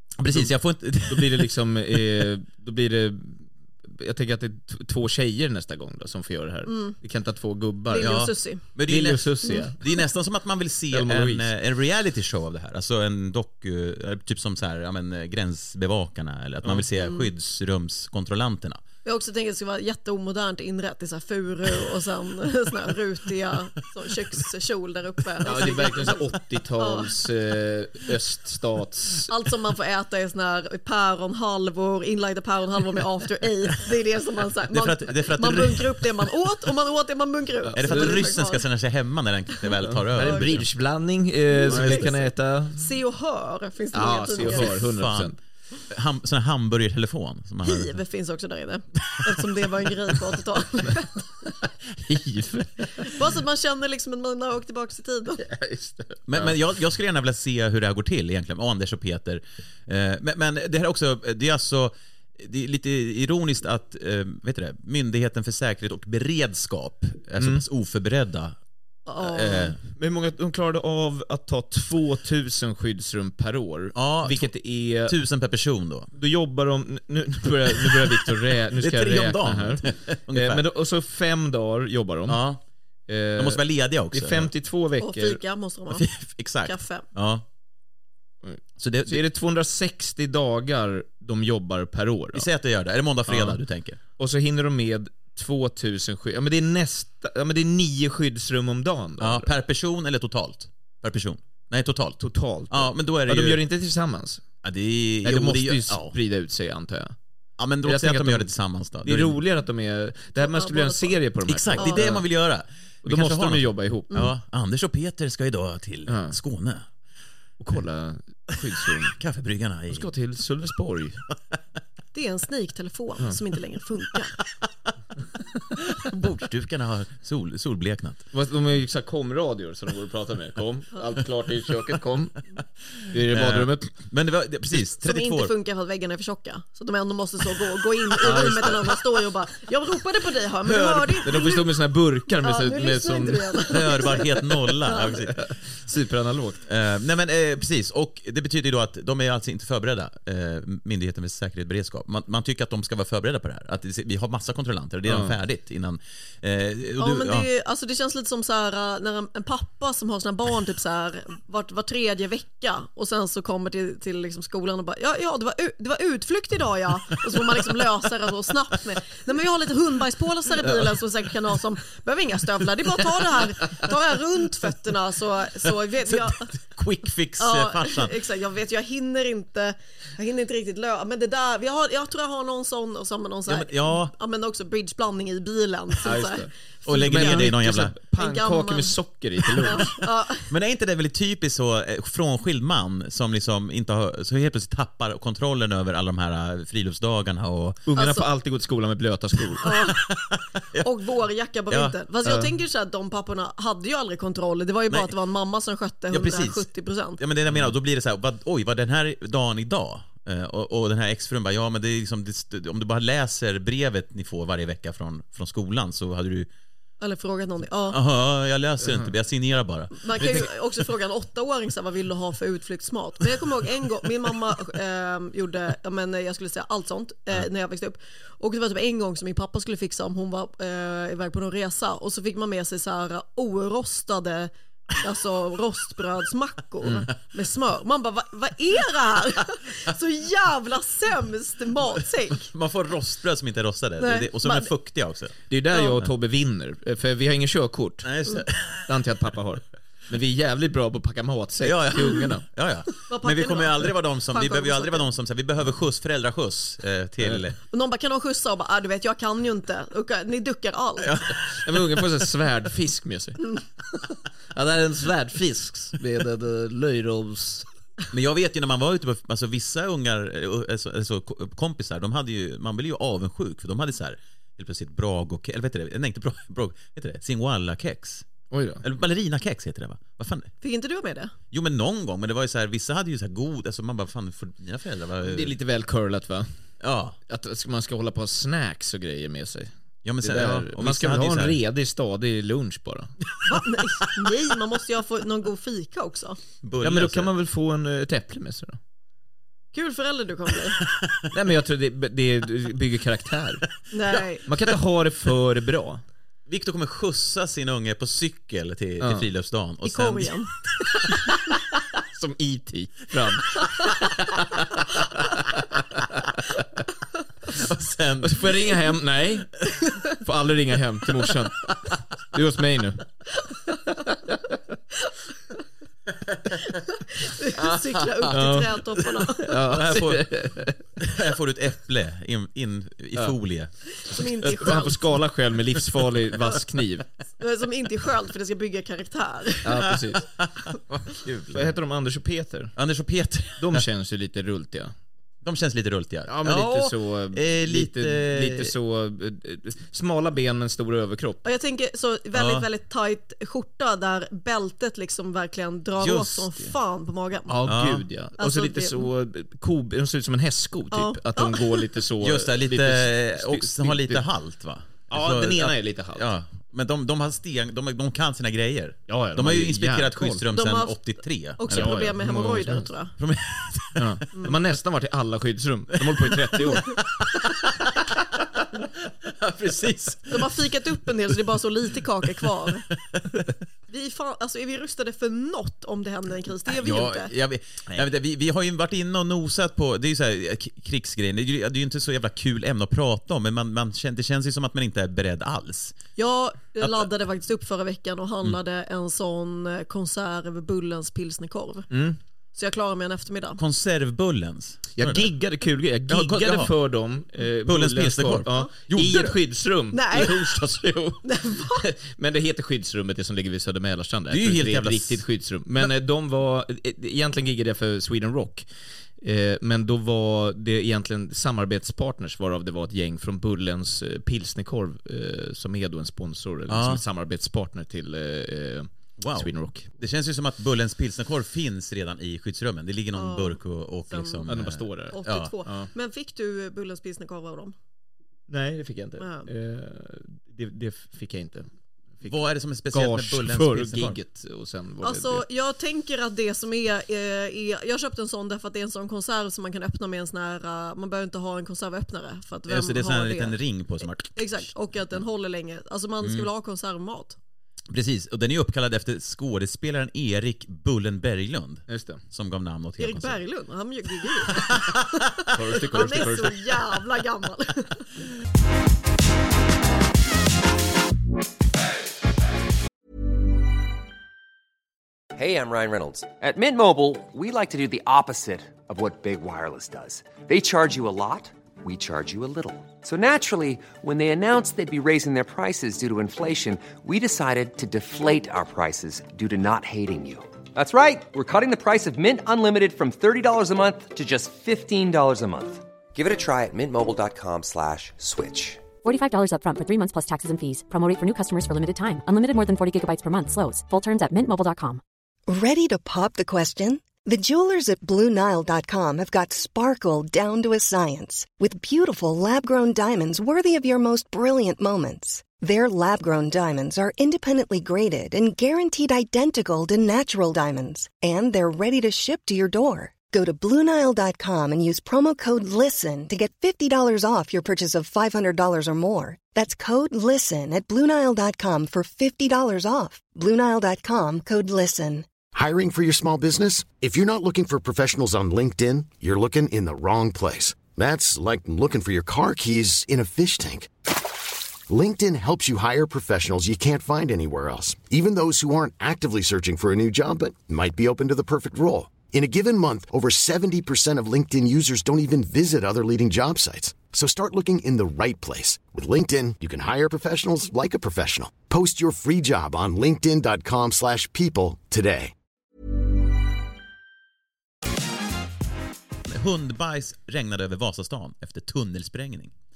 precis, jag får inte... Då blir det liksom, eh, då blir det jag tänker att det är t- två tjejer nästa gång då, som får göra det här. Vi kan inte ha två gubbar. Lilly och Susie. Men det, är Lilly ju och nä- Susie. ja. det är nästan som att man vill se en, Thelma och Louise. eh, en reality show av det här. Alltså en doku, eh, typ som så här, ja, men, eh, gränsbevakarna eller att man vill se skyddsrumskontrollanterna. Jag också tänker att det ska vara jätteomodernt inrett i så här furu och sen såna här rutiga sån kökskjol där uppe. Ja, det är verkligen så 80-tals eh, öststats... Allt som man får äta är sån här päronhalvor, inlagda päronhalvor med after eight. Det är det som man så här, Det är för man, att- det är för att- man bunkrar upp det man åt och man åt det man bunkrar upp. Är det för Så att blir ryssen ska kvar. känna sig hemma när den det väl tar Det är en över? bridgeblandning eh, som vi kan äta. Se och hör finns det Ja, många se och tidningar. hör, 100%. Fan. Ham, sån här hamburgertelefon. Som man har. Hiv finns också där inne. Eftersom det var en grej på 80-talet. Hiv. Bara så att man känner liksom att man har åkt tillbaka i tiden. Ja, just det. Men, men jag, jag skulle gärna vilja se hur det här går till egentligen, Anders och Peter. Eh, men, men det här är också, det är alltså det är lite ironiskt att eh, vet du det, Myndigheten för säkerhet och beredskap är Mm. så pass oförberedda. Ja. Eh, Men hur många, de klarade av att ta 2000 skyddsrum per år. Ja, vilket är... typ, tusen per person då. Då jobbar de... Nu, nu börjar, nu börjar Viktor rä, Nu Det ska är jag tre om räkna dagen. här. Ungefär. Eh, men då, och så fem dagar jobbar de. ja, de Eh, måste vara lediga Det också. är 52 Och veckor. eh, fika måste de ha. Exakt. Kaffe. Ja. Så det, Så är det 260 dagar de jobbar per år. vi då. säger att det gör det. Är det måndag, fredag Ja. du tänker? Och så hinner de med 2000 skydd... Ja men det är nästa... Ja men det är nio skyddsrum om dagen alltså, då. Ja, per person eller totalt? Per person. Nej, totalt. Totalt. Ja, men då är det Ja, de ju... gör det inte tillsammans. Ja, det är... Nej, jo, de måste det gör- ju ja. sprida ut sig antar jag. ja, men då Jag säger tänker att att de de- gör det tillsammans då. Det är roligare att de är... Det här måste bli en serie på de här Exakt, två. det är det man vill göra. Vi Då kanske måste har de något. Mm. ju jobba ihop Ja, Anders och Peter ska idag till Ja. Skåne. och kolla skyddsrum. Kaffebryggarna i... Ska till Sölvesborg. Det är en sneak-telefon Mm. som inte längre funkar. Bordsdukarna har sol, solbleknat. Fast De är ju exakt komradior som de går och pratar med. Kom, allt klart i köket, kom. Det är Eh. i badrummet. Men det var, det, precis, Som 32 inte år. funkar för att väggarna är för tjocka. Så de ändå måste så gå, gå in i rummet där någon står och bara “Jag ropade på dig hör, men du hörde inte”. Där de får stå med såna här burkar med, Ja, så, nu med lyssnar inte som du än. Hörbarhet nolla. Ja, precis. superanalogt. Eh, nej men eh, precis, och det betyder ju då att de är alltså inte förberedda, eh, Myndigheten för säkerhet och beredskap. Man, man tycker att de ska vara förberedda på det här. Att det- vi har massa kontrollanter och det är redan färdigt innan. Eh, och Ja, du- men ja. det, är- alltså, det känns lite som så här, äh, när en, en pappa som har sina barn typ så här, vart, var tredje vecka och sen så kommer till, till liksom skolan och bara ja, ja det, var, u- det var utflykt idag ja. Och så får man liksom lösa det så snabbt med nej men jag har lite hundbajspåsar i bilen som säkert kan ha som behöver inga stövlar det är bara att ta det här, ta det här runt fötterna så, så vet jag. Quick fix eh, farsan. exakt. Jag vet, jag hinner inte, jag hinner inte riktigt lösa, men det där, jag, har, jag tror jag har någon sån och så har man någon sån Ja, här, men, ja, ja men också bridgeblandning i bilen. Så, Ja, så just här. det. och lägger ner Men dig i någon mycket jävla... så här gammal- Pannkakor med socker i till lunch. Men är inte det väldigt typiskt så eh, frånskild man som liksom inte har, så helt plötsligt tappar kontrollen över alla de här eh, friluftsdagarna och... Ungarna Alltså- får alltid gå till skolan med blöta skor. Och vårjacka på Ja, vintern. Fast jag ja. tänker så att de papporna hade ju aldrig kontroll. Det var ju bara Nej. att det var en mamma som skötte Ja, precis. 170 procent. Ja men det är det jag menar, och då blir det så här, vad, oj vad den här dagen idag? Eh, och, och den här exfrun bara, ja men det är liksom, det, st- om du bara läser brevet ni får varje vecka från, från skolan så hade du, Eller frågat någon. Ja. jaha jag läser inte, men jag signerar bara. Man kan ju också fråga en åttaåring så här, vad vill du ha för utflyktsmat. Men jag kommer ihåg en gång, min mamma eh, gjorde, ja, men, jag skulle säga allt sånt eh, när jag växte upp. Och det var typ en gång som min pappa skulle fixa om hon var eh, iväg på någon resa och så fick man med sig så här orostade Alltså rostbrödsmackor med smör. Man bara, "Va- vad är det här? Så jävla sämst matsäck. Man får rostbröd som inte är rostade, Nej, Det- och så är de man- fuktiga också. Det är där jag och Tobbe vinner, för vi har ingen körkort. Nej just det. Det antar jag att pappa har. Men vi är jävligt bra på att packa matsäck Ja, ja. till ungarna. Ja, ja. Vad packar Men vi du kommer ju då? aldrig vara de som, vi Pannkakor behöver ju och aldrig vara de som säger vi behöver skjuts, föräldraskjuts eh, till... Och någon bara, kan de skjutsa? Och bara, "Ah, du vet jag kan ju inte. Och, eh, Ni duckar allt. Ja, men ungen får så här svärdfisk med sig. Ja, det här är en svärdfisk med en eh, löjroms... Men jag vet ju när man var ute på, alltså vissa ungar, eh, alltså, alltså ko- kompisar, de hade ju, man blev ju avundsjuk för de hade så här helt plötsligt Brago, eller vad heter det? Nej, inte Brago, Brago vad heter det? Singoalla-kex. Oj då. Eller ballerinakex heter det va? Vad fan? Fick inte du vara med det? Jo men någon gång, men det var ju så här, vissa hade ju så här god, alltså man bara fan, för mina föräldrar var Det är lite väl curlat va? Ja. Att man ska hålla på och ha snacks och grejer med sig. Ja men Det sen, där, ja, och man ska vissa väl hade ju ha en så här- redig, stadig lunch bara. Va? Nej, nej, man måste ju ha fått någon god fika också. bulle, Ja men då så här. kan man väl få en, eh, ett äpple med sig då? Kul förälder du kommer bli. Nej men jag tror det, det bygger karaktär. Nej. Man kan inte ha det för bra. Viktor kommer skjutsa sin unge på cykel till, till Ja. friluftsdagen. Och I korgen. Som E E.T. fram. och sen, Och så får jag ringa hem? Nej. Får aldrig ringa hem till morsan. Du är hos mig nu. Cykla upp till trädtopparna. och här, får, här får du ett äpple in, in i folie. Som inte är Och han får sköld. skala själv med livsfarlig vass kniv. Nej, Som inte är sköld för det ska bygga karaktär. Ja precis. Vad Kul. heter de? Anders och Peter? Anders och Peter. De känns ju lite rultiga. De känns lite rultiga. Ja men lite så, eh, lite, lite- lite, så, eh, smala ben men stor överkropp. Och jag tänker så väldigt, väldigt tight skjorta där bältet liksom verkligen drar Just åt som det. fan på magen. Ja, Ja. gud ja. Och Alltså, så lite det- så, eh, ko, de ser ut som en hästsko typ. Ja. Att de går lite så. Just det, lite, styr- och som har lite styr- halt va? Ja, Så- den ena ja, är lite halt. Ja, men de, de har sten, de, de kan sina grejer. Ja, ja, de, har ju inspekterat järnkoll. skyddsrum De sedan har- 83. Också eller? ja, problem med hur många gånger som hemorrojder helst. tror jag. Ja. De har nästan varit i alla skyddsrum. De håller på i 30 år. Ja, precis. De har fikat upp en del så det är bara så lite kaka kvar. Vi är fan, alltså är vi rustade för något om det händer en kris? Det är vi ju Ja, inte. jag vet, jag vet, inte, vi, vi har ju varit inne och nosat på, det är ju så här, eh, k- krigsgrejen, det är ju det är ju inte så jävla kul ämne att prata om, men man, man, kän- det känns ju som att man inte är beredd alls. Jag laddade faktiskt upp förra veckan och Mm. handlade en sån eh, konserv Bullens pilsnerkorv. Mm. Så jag klarar mig en eftermiddag. Konservbullens. Jag giggade kul grej. Jag Ja, ko- giggade jaha. för dem. Eh, Bullens pilsnerkorv. Ja, Gjorde I du? ett skyddsrum Nej. i torsdags. Jo. Men det heter skyddsrummet, det som ligger vid Södermälarstrand. där. Det är ju Jag tror helt inte det är jävla ett s- riktigt skyddsrum. Men eh, de var... eh, Egentligen giggade jag för Sweden Rock. Eh, Men då var det egentligen samarbetspartners varav det var ett gäng från Bullens eh, pilsnerkorv eh, som är då en sponsor, eller Ja. som en samarbetspartner till eh, eh, Wow. Sweden Rock. Det känns ju som att Bullens pilsnerkorv finns redan i skyddsrummen. Det ligger någon burk och, och liksom... Ja, de eh, bara står där. 82. ja. Men fick du eh, Bullens pilsnerkorv av dem? Nej, det fick jag inte. Ja. Eh, Det, det fick jag inte. Fick Vad är det som är speciellt med gage Bullens för pilsnerkorv? gigget och sen var Alltså det jag tänker att det som är, eh, är, jag köpte en sån därför att det är en sån konserv som man kan öppna med en sån här, eh, man behöver inte ha en konservöppnare för att vem Just det, det är sån har här det? liten Mm. ring på som har... Exakt, och att den håller länge. Alltså man ska väl ha konservmat? Precis, och den är uppkallad efter skådespelaren Erik Bullen Berglund. det. Just det. Som gav namn åt hela Erik konserten. Berglund, han giggar ju. Först, Han är så jävla gammal. Hey, I'm Ryan Reynolds. At Mint Mobile, we like to do the opposite of what Big Wireless does. They charge you a lot, we charge you a little. So naturally, when they announced they'd be raising their prices due to inflation, we decided to deflate our prices due to not hating you. That's right. We're cutting the price of Mint Unlimited from $30 a month to just $15 a month. Give it a try at mintmobile.com slash switch. $45 upfront for three months plus taxes and fees. Promo rate for new customers for limited time. Unlimited more than 40 gigabytes per month. Slows. Full terms at mintmobile.com. Ready to pop the question? The jewelers at BlueNile.com have got sparkle down to a science with beautiful lab grown diamonds worthy of your most brilliant moments. Their lab grown diamonds are independently graded and guaranteed identical to natural diamonds, and they're ready to ship to your door. Go to BlueNile.com and use promo code LISTEN to get $50 off your purchase of $500 or more. That's code LISTEN at BlueNile.com for $50 off. BlueNile.com code LISTEN. Hiring for your small business? If you're not looking for professionals on LinkedIn, you're looking in the wrong place. That's like looking for your car keys in a fish tank. LinkedIn helps you hire professionals you can't find anywhere else, even those who aren't actively searching for a new job but might be open to the perfect role. In a given month, over 70% of LinkedIn users don't even visit other leading job sites. So start looking in the right place. With LinkedIn, you can hire professionals like a professional. Post your free job on linkedin.com/people slash people today. Hundbajs regnade över Vasastan efter tunnelsprängning.